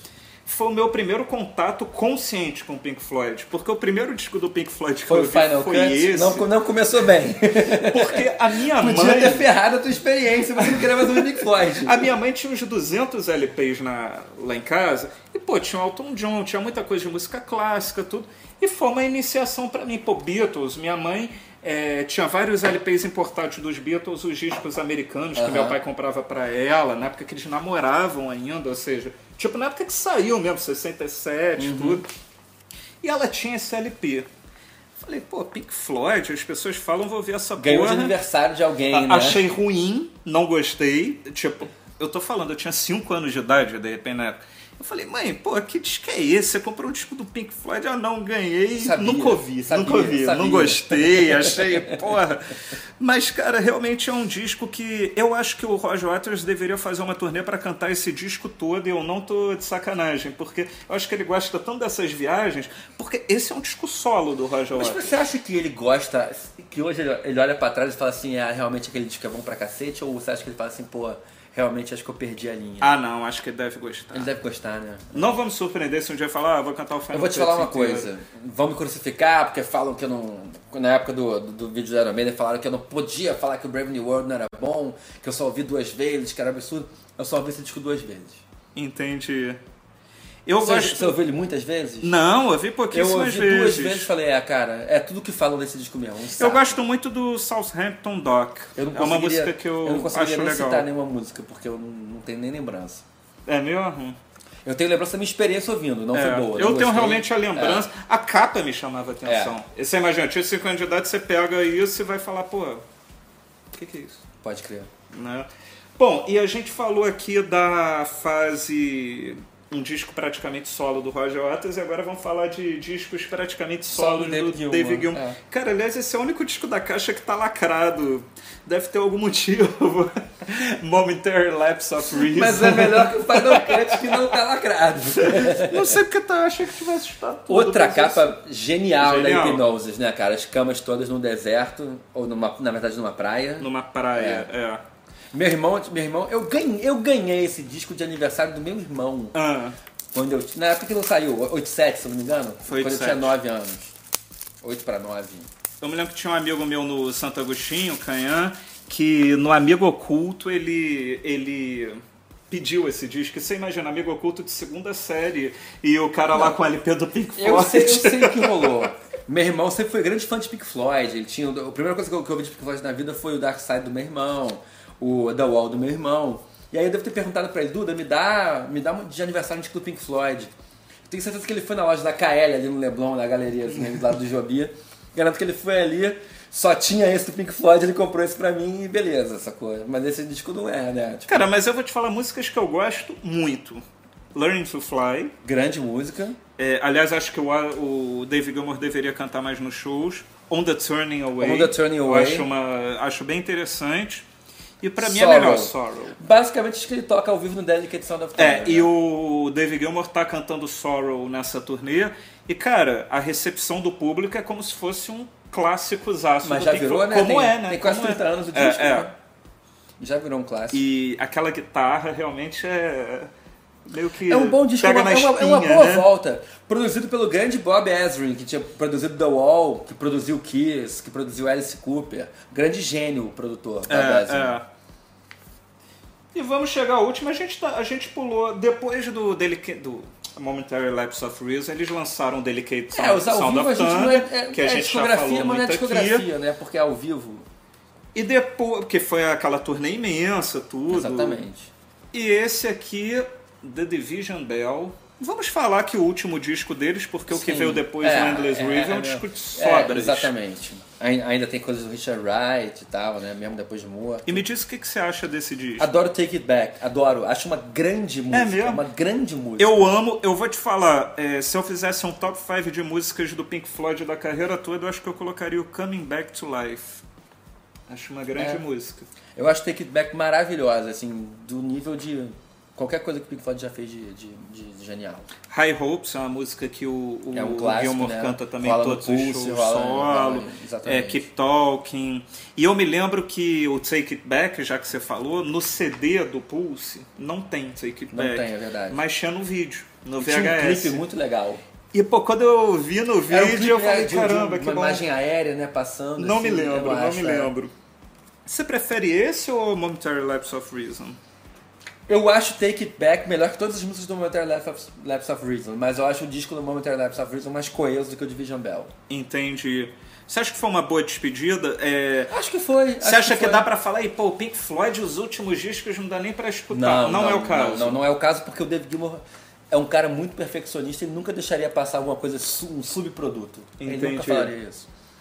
Foi o meu primeiro contato consciente com o Pink Floyd. Porque o primeiro disco do Pink Floyd que Foi eu o vi Final foi Cut. esse. Não, não começou bem. Porque a minha mãe. Podia ter ferrado a tua experiência, mas não queria mais ouvir Pink Floyd. A minha mãe tinha uns 200 LPs na- lá em casa. E, pô, tinha o Elton John, tinha muita coisa de música clássica, tudo. E foi uma iniciação pra mim. Pô, Beatles, minha mãe eh, tinha vários LPs importados dos Beatles, os discos americanos que Aham. meu pai comprava pra ela, na época que eles namoravam ainda, ou seja, tipo, na época que saiu mesmo, 67, Uhum. tudo. E ela tinha esse LP. Falei, pô, Pink Floyd, as pessoas falam, vou ver essa Ganhou de porra. aniversário de alguém, né? Achei ruim, não gostei. Tipo, eu tô falando, eu tinha 5 anos de idade, de repente, na época. Eu falei, mãe, pô, que disco é esse? Você comprou um disco do Pink Floyd? Ah, não, ganhei. Sabia, nunca ouvi, sabia, nunca ouvi. sabia. Não gostei, achei, porra. Mas, cara, realmente é um disco que eu acho que o Roger Waters deveria fazer uma turnê pra cantar esse disco todo e eu não tô de sacanagem, porque eu acho que ele gosta tanto dessas viagens, porque esse é um disco solo do Roger Mas Waters. você acha que ele gosta, que hoje ele- ele olha pra trás e fala assim, ah, realmente aquele disco é bom pra cacete? Ou você acha que ele fala assim, pô, realmente acho que eu perdi a linha? Ah, não, acho que ele deve gostar. Ele deve gostar, né? Não vamos surpreender se um dia falar, ah, vou cantar o Final Eu vou te Cut falar uma inteiro. coisa. Vão me crucificar porque falam que eu não. Na época do, do, do vídeo da Iron Maiden, falaram que eu não podia falar que o Brave New World não era bom, que eu só ouvi duas vezes, que era absurdo. Eu só ouvi esse disco duas vezes. Entendi. Eu Você, gosto. você ouviu ele muitas vezes? Não, eu vi Eu pouquíssimas ouvi vezes. duas vezes e falei, é, cara, é tudo que falam desse disco mesmo. um Eu saco. gosto muito do Southampton Doc. Eu não é uma conseguiria- música que eu, eu não conseguiria acho nem legal. citar nenhuma música, porque eu não, não tenho nem lembrança. É mesmo? Eu tenho lembrança da minha experiência ouvindo, não É, foi boa. eu não tenho gostei. É. realmente a lembrança. A capa me chamava a atenção. E Você imagina, eu tinha 5 anos de idade, você pega isso e vai falar, pô, o que, que é isso? É, pode crer. né? Bom, e a gente falou aqui da fase um disco praticamente solo do Roger Waters e agora vamos falar de discos praticamente solo, Solo do do David David Gilmour, Gilmour. é. Cara, aliás, esse é o único disco da caixa que tá lacrado. Deve ter algum motivo. Momentary Lapse of Reason. Mas é melhor que o Final Cut que não tá lacrado. Não sei porque tá, achei que tivesse estado tudo. Outra mas é capa genial, Genial. da Hipnosis, né, cara? As camas todas num deserto, ou numa, na verdade numa praia. isso- Numa praia, é. Meu irmão, meu irmão, eu ganhei, eu ganhei esse disco de aniversário do meu irmão. Ah, Quando eu, na época que não saiu, 87, se eu não me engano. Foi quando 87. eu tinha 9 anos. 8 pra 9. eu me lembro que tinha um amigo meu no Santo Agostinho, Canhã, que no Amigo Oculto ele ele pediu esse disco. E Você imagina, Amigo Oculto de segunda série e o cara lá com o LP do Pink Floyd. Eu sei, eu sei o que rolou. Meu irmão sempre foi grande fã de Pink Floyd. Ele tinha, a primeira coisa que eu, que eu ouvi de Pink Floyd na vida foi o Dark Side do meu irmão, o The Wall do meu irmão. E aí eu devo ter perguntado pra ele, Duda, me dá, me dá um de aniversário um disco do Pink Floyd. Eu tenho certeza que ele foi na loja da KL ali no Leblon, na galeria assim, ali do lado do Jobia. Garanto que ele foi ali, só tinha esse do Pink Floyd, ele comprou esse pra mim e beleza, sacou? Mas esse disco não é, né? Tipo, Cara, mas eu vou te falar músicas que eu gosto muito. Learning to Fly. grande música. É, aliás, acho que o, o David Gilmour deveria cantar mais nos shows. On the Turning Away. On the Turning Eu Away. Acho, uma, acho bem interessante. E pra mim é Sorrow. melhor Sorrow. Basicamente acho que ele toca ao vivo no Delicate Sound of Thunder, É, e né? o David Gilmour tá cantando Sorrow nessa turnê. E, cara, a recepção do público é como se fosse um clássicos aço Mas já virou, né? Como tem, é, né? Tem quase Como 30 anos o É, disco, é. né? Já virou um clássico. E aquela guitarra realmente é meio que É um bom disco, é pega uma, na é espinha, uma- é uma boa né? volta. Produzido pelo grande Bob Ezrin, que tinha produzido The Wall, que produziu Kiss, que produziu Alice Cooper. Grande gênio o produtor, Bob Ezrin. É, é. E vamos chegar ao último. A gente, tá- a gente pulou. Depois do, Delica- do Momentary Lapse of Reason, eles lançaram o Delicate Sound, É, os ao Sound vivo a of gente não é, Thunder, é, que a é gente já discografia, falou mas não é muito discografia, aqui. né? Porque é ao vivo. E depois, porque foi aquela turnê imensa, tudo. Exatamente. E esse aqui, The Division Bell. Vamos falar que o último disco deles, porque o que Sim. veio depois, É, o Endless é, River, é um é, disco de é, sobras. Exatamente. Ai- Ainda tem coisas do Richard Wright e tal, né? Mesmo depois de Moore. e me diz o que, que você acha desse disco. Adoro Take It Back, adoro. Acho uma grande música. É mesmo? Uma grande música. Eu amo, eu vou te falar, é, se eu fizesse um top 5 de músicas do Pink Floyd da carreira toda, eu acho que eu colocaria o Coming Back to Life. Acho uma grande É. música. Eu acho Take It Back maravilhosa, assim, do nível de qualquer coisa que o Pink Floyd já fez de, de- de genial. High Hopes é uma música que o, o, É um o clássico, Gilmour né? canta também Rola em no todos os pulso, shows rola- solo. rola- é, exatamente. Keep Talking. E eu me lembro que o Take It Back, já que você falou, no CD do Pulse, não tem Take It Não Back. tem, é verdade. Mas tinha no vídeo, no Tinha um VHS. clipe muito legal. E pô, quando eu vi no vídeo, Era um clipe, eu né, falei, de- de caramba, que Uma bom. imagem aérea, né, passando. Não me assim, eu lembro, não acho, me é. lembro. Você prefere esse ou Momentary Lapse of Reason? Eu acho Take It Back melhor que todas as músicas do Momentary Lapse of, Lapse of Reason, mas eu acho o disco do Momentary Lapse of Reason mais coeso do que o Division Bell. Entendi. Você acha que foi uma boa despedida? É, Acho que foi. Você acha que, foi. dá pra falar, e pô, o Pink Floyd, os últimos discos não dá nem pra escutar? Não, não, é o caso. Não, não é o caso porque o David Gilmour é um cara muito perfeccionista e nunca deixaria passar alguma coisa, su- um subproduto. Ele Entendi. nunca falaria isso.